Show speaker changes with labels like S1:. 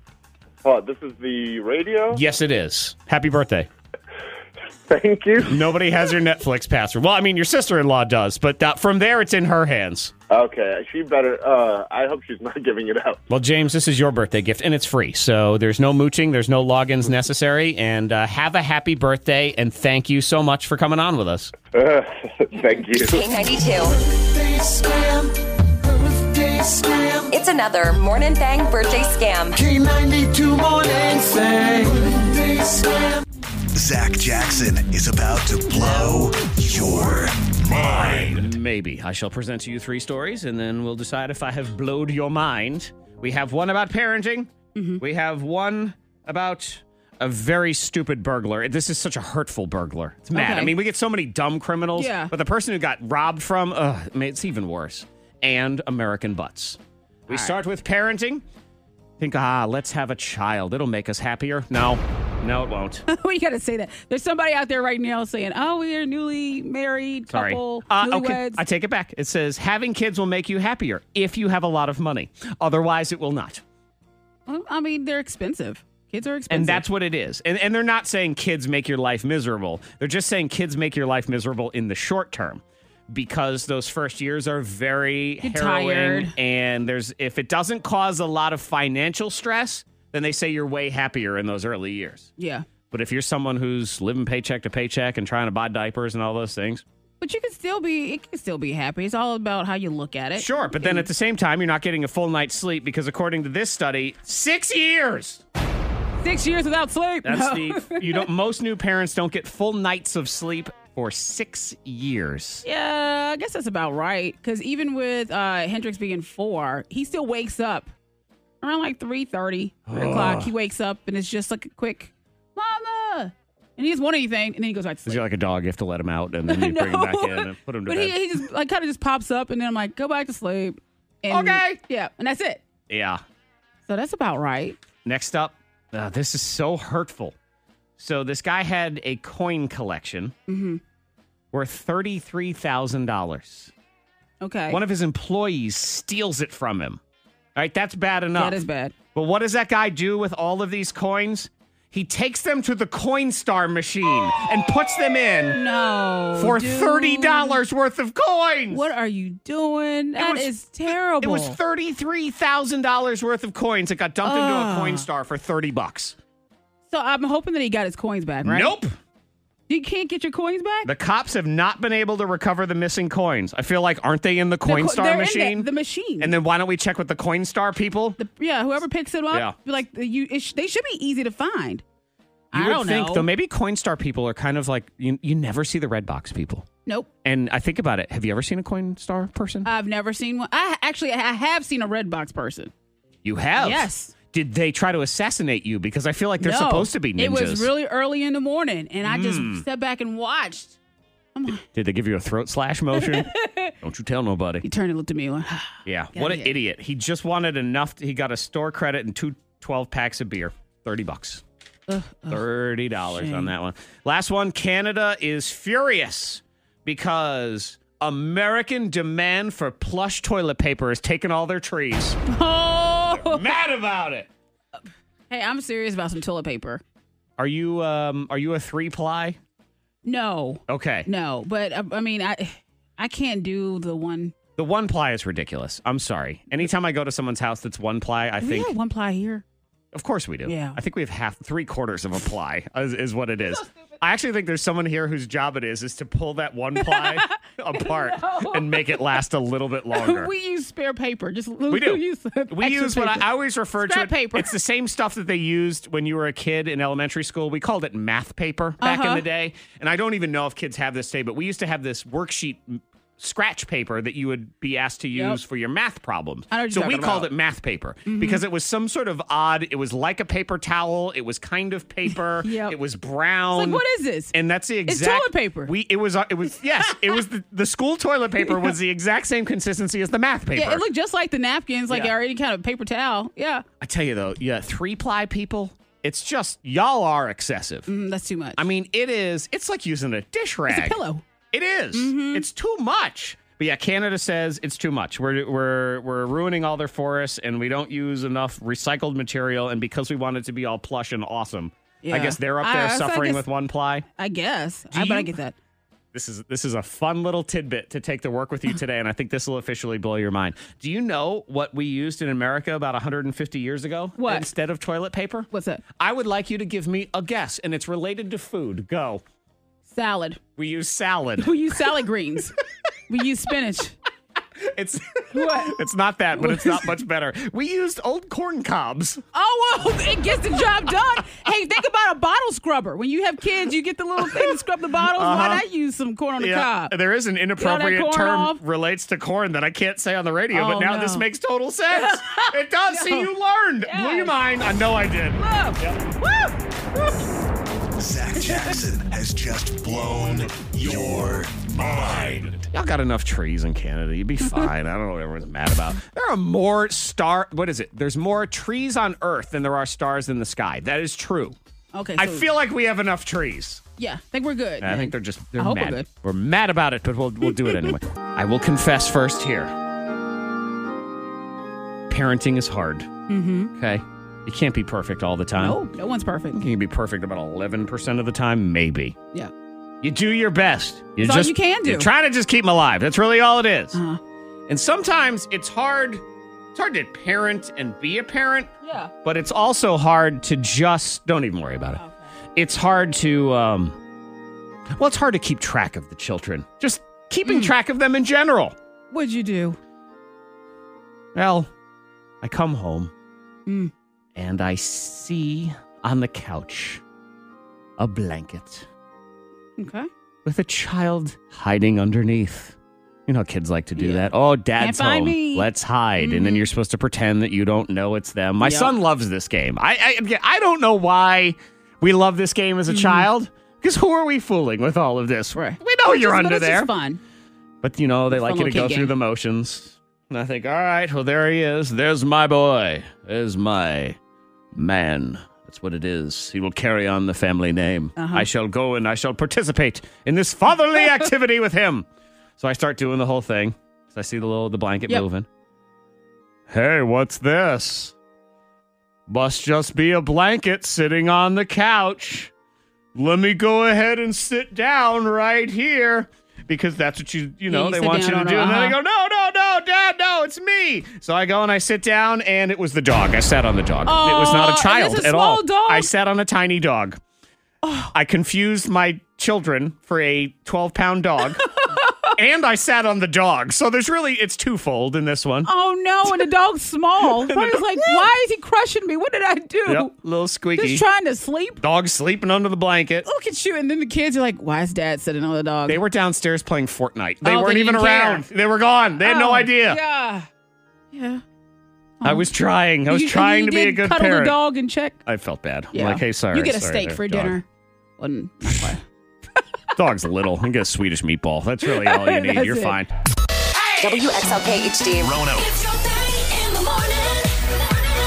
S1: Oh, this is the radio?
S2: Yes, it is. Happy birthday.
S1: Thank you.
S2: Nobody has your Netflix password. Well, I mean, your sister in law does, but uh, from there, it's in her hands.
S1: Okay, she better. Uh, I hope she's not giving it out.
S2: Well, James, this is your birthday gift, and it's free. So there's no mooching, there's no logins necessary. And uh, have a happy birthday, and thank you so much for coming on with us.
S1: Thank you.
S3: K92. It's another Morning Thang birthday scam.
S4: K92 morning thing.
S5: Zach Jackson is about to blow your mind.
S2: Maybe. I shall present to you three stories, and then we'll decide if I have blowed your mind. We have one about parenting,
S6: Mm-hmm.
S2: we have one about a very stupid burglar. This is such a hurtful burglar. It's mad.
S6: Okay.
S2: I mean, we get so many dumb criminals,
S6: Yeah.
S2: but the person who got robbed from, ugh, I mean, it's even worse. And American butts. We start with parenting. Think, ah, let's have a child. It'll make us happier. No, no, it won't.
S6: Well, you gotta say that. There's somebody out there right now saying, "Oh, we are newly married
S2: Sorry.
S6: couple,
S2: Uh, okay,
S6: newlyweds."
S2: I take it back. It says having kids will make you happier if you have a lot of money. Otherwise, it will not.
S6: Well, I mean, they're expensive. Kids are expensive.
S2: And that's what it is. And, and they're not saying kids make your life miserable. They're just saying kids make your life miserable in the short term because those first years are very
S6: You're
S2: harrowing.
S6: tired.
S2: And there's if it doesn't cause a lot of financial stress, then they say you're way happier in those early years.
S6: yeah.
S2: But if you're someone who's living paycheck to paycheck and trying to buy diapers and all those things,
S6: But you can still be. It can still be happy. It's all about how you look at it.
S2: Sure, but then at the same time, you're not getting a full night's sleep because, according to this study, six years.
S6: Six years without sleep.
S2: That's
S6: No.
S2: the you don't. Most new parents don't get full nights of sleep for six years.
S6: Yeah, I guess that's about right. Because even with uh, Hendrix being four, he still wakes up around like 3.30 o'clock. He wakes up and it's just like a quick, Mama! And he doesn't want anything. And then he goes right to
S2: Is
S6: sleep.
S2: he like a dog? You have to let him out, and then you bring him back in and put him to
S6: but
S2: bed.
S6: he, he just like kind of just pops up and then I'm like, go back to sleep. And,
S2: Okay.
S6: Yeah, and that's it.
S2: yeah.
S6: So that's about right.
S2: Next up, uh, this is so hurtful. So this guy had a coin collection
S6: Mm-hmm.
S2: worth thirty three thousand dollars.
S6: Okay.
S2: One of his employees steals it from him. All right, that's bad enough.
S6: That is bad.
S2: But what does that guy do with all of these coins? He takes them to the Coinstar machine and puts them in
S6: No.
S2: for
S6: dude.
S2: thirty dollars worth of coins.
S6: What are you doing? That
S2: was-
S6: is
S2: It
S6: terrible.
S2: was thirty-three thousand dollars worth of coins that got dumped into a
S6: Ah.
S2: Coinstar for thirty bucks.
S6: so I'm hoping that he got his coins back, right?
S2: Nope.
S6: You can't get your coins back?
S2: The cops have not been able to recover the missing coins. I feel like aren't they in the
S6: The co-
S2: Coinstar
S6: they're in
S2: machine?
S6: the, the machine.
S2: and then why don't we check with the Coinstar people?
S6: the, yeah, whoever picks it up,
S2: Yeah.
S6: be like you, it sh- they should be easy to find.
S2: you
S6: I
S2: would
S6: don't
S2: think
S6: know.
S2: though maybe Coinstar people are kind of like you, you never see the red box people.
S6: nope,
S2: And I think about it. Have you ever seen a Coinstar person?
S6: I've never seen one. I actually I have seen a red box person.
S2: You have?
S6: Yes.
S2: Did they try to assassinate you? Because I feel like they're
S6: No,
S2: supposed to be ninjas. Hmm.
S6: It was really early in the morning, and I just stepped back and watched.
S2: Did they give you a throat slash motion? Don't you tell nobody.
S6: He turned and looked at me. Like,
S2: Yeah. what an
S6: here.
S2: idiot. He just wanted enough. he got a store credit and two 12 packs of beer. 30 bucks. $30 on that one. Last one Canada is furious because American demand for plush toilet paper has taken all their trees.
S6: oh,
S2: Mad about it.
S6: hey, I'm serious about some toilet paper.
S2: Are you um are you a three ply?
S6: No,
S2: Okay.
S6: no, but uh, I, I mean, I, I can't do the one.
S2: The one ply is ridiculous. I'm sorry. Anytime I go to someone's house that's one ply, I
S6: Do
S2: think,
S6: we have one ply here.
S2: of course we do.
S6: Yeah.
S2: I think we have half, three quarters of a ply is, is what it is. I actually think there's someone here whose job it is is to pull that one ply apart and make it last a little bit longer.
S6: we use spare paper. Just
S2: We do.
S6: Use
S2: We use what I, I always refer
S6: Scrap
S2: to. it-
S6: paper.
S2: It's the same stuff that they used when you were a kid in elementary school. We called it math paper back
S6: Uh-huh.
S2: in the day. And I don't even know if kids have this today, but we used to have this worksheet m- scratch paper that you would be asked to use for your math problems.
S6: I know what you're
S2: so we
S6: talking
S2: called it
S6: about. Mm-hmm.
S2: math paper because it was some sort of odd. It was like a paper towel. It was kind of paper.
S6: Yep.
S2: It was brown.
S6: It's like, what is this?
S2: And that's the
S6: It's
S2: exact
S6: toilet paper.
S2: We it was uh, it was yes it was the, the school toilet paper was the exact same consistency as the math paper.
S6: Yeah, it looked just like the napkins, like
S2: Yeah.
S6: or any kind of paper towel. Yeah,
S2: I tell you though, yeah, three ply people, it's just y'all are excessive.
S6: Mm, that's too much.
S2: I mean, it is. It's like using a dish rag.
S6: it's a pillow. Mm-hmm.
S2: It is. It's too much. But yeah, Canada says it's too much. We're we're we're ruining all their forests, and we don't use enough recycled material. And because we want it to be all plush and awesome, I
S6: Yeah.
S2: guess they're up
S6: I-
S2: there
S6: so I
S2: suffering
S6: guess-
S2: with one ply.
S6: I guess.
S2: Do
S6: I, but I
S2: you-
S6: get that.
S2: This is this is a fun little tidbit to take to work with you today, and I think this will officially blow your mind. Do you know what we used in America about 150 years ago?
S6: What?
S2: instead of toilet paper?
S6: What's that?
S2: I would like you to give me a guess, and it's related to food. Go.
S6: Salad.
S2: We use salad.
S6: We use salad greens. we use spinach.
S2: It's
S6: What?
S2: it's not that, but it's not much better. We used old corn cobs.
S6: Oh, well, it gets the job done. Hey, think about a bottle scrubber. When you have kids, you get the little thing to scrub the bottles. Why
S2: Uh-huh.
S6: not use some corn on the cob?
S2: there is an
S6: corn
S2: inappropriate term
S6: off?
S2: relates to corn that I can't say on the radio, but
S6: Oh,
S2: now
S6: no.
S2: this makes total sense. it does. See, you learned. Blew your
S6: Yes.
S2: mind. I know I did.
S6: Look. Woo!
S5: Zach Jackson has just blown your mind.
S2: Y'all got enough trees in Canada. You'd be fine. I don't know what everyone's mad about. There are more star. What is it? There's more trees on Earth than there are stars in the sky. That is true.
S6: Okay.
S2: I
S6: so-
S2: feel like we have enough trees.
S6: Yeah, I think we're good.
S2: I think they're just they're
S6: I hope we're
S2: mad.
S6: good.
S2: We're, mad about it, but we'll we'll do it anyway. I will confess first here. Parenting is hard. Mm-hmm. Okay. You can't be perfect all the time.
S6: No, no one's perfect.
S2: You can be perfect about eleven percent of the time, maybe.
S6: Yeah.
S2: You do your best. You
S6: That's all you can do. Uh-huh.
S2: You're trying to just keep them alive. That's really all it is. And sometimes it's hard. It's hard to parent and be a parent,
S6: Yeah.
S2: but it's also hard to just don't even worry about it. It's hard to um well, it's hard to keep track of the children. Just keeping track of them in general.
S6: What'd you do?
S2: Well, I come home
S6: Mm.
S2: and I see on the couch a blanket
S6: Okay.
S2: with a child hiding underneath. You know, how kids like to do that. Oh, dad's
S6: Can't find
S2: home.
S6: me. Mm-hmm.
S2: Let's hide, and then you're supposed to pretend that you don't know it's them. My
S6: Yep.
S2: son loves this game. I, I I don't know why we love this game as a child. Because who are we fooling with all of this?
S6: Mm-hmm. Right.
S2: We know you're
S6: Just- but
S2: under
S6: it's
S2: there.
S6: Just fun.
S2: But you know, they
S6: Fun
S2: like you to
S6: little
S2: go
S6: kid
S2: through
S6: game.
S2: the motions. And I think, all right, well, there he is. There's my boy. There's my man. That's what it is. He will carry on the family name. I shall go and I shall participate in this fatherly activity with him. So I start doing the whole thing. So I see the little the blanket
S6: Yep.
S2: moving. Hey, what's this? Must just be a blanket sitting on the couch. Let me go ahead and sit down right here because that's what you you know
S6: you
S2: they
S6: sit
S2: want you to
S6: down on
S2: do.
S6: a-
S2: And then I go,
S6: uh-huh.
S2: no, no, no, Dad, no, it's me. So I go and I sit down, and it was the dog. I sat on the dog. it was
S6: Aw,
S2: not
S6: and
S2: a
S6: it's a
S2: child at all.
S6: small dog?
S2: I sat on a tiny dog. I confused my children for a twelve pound dog. And I sat on the dog. So there's really, it's twofold in this one.
S6: Oh no, and the dog's small. I was like, why is he crushing me? What did I do?
S2: Yep, little squeaky.
S6: Just trying to sleep.
S2: dog sleeping under the blanket.
S6: Look at you. And then the kids are like, why is dad sitting on the dog?
S2: They were downstairs playing Fortnite. They
S6: Oh,
S2: weren't
S6: they
S2: even
S6: didn't care.
S2: around. They were gone. They had no
S6: Oh,
S2: idea.
S6: Yeah. Yeah.
S2: I was trying. I was
S6: You- and
S2: trying
S6: you
S2: to be a
S6: did
S2: good
S6: cuddle
S2: parent.
S6: the dog and check.
S2: I felt bad. I'm
S6: Yeah.
S2: like, hey, sorry.
S6: You get a
S2: sorry,
S6: steak
S2: there,
S6: for
S2: dog.
S6: dinner. Well, n- not quite.
S2: Dog's little. You get a Swedish meatball. That's really all you need.
S6: That's
S2: You're
S6: it.
S2: fine.
S3: WXLK HD.
S5: Rono,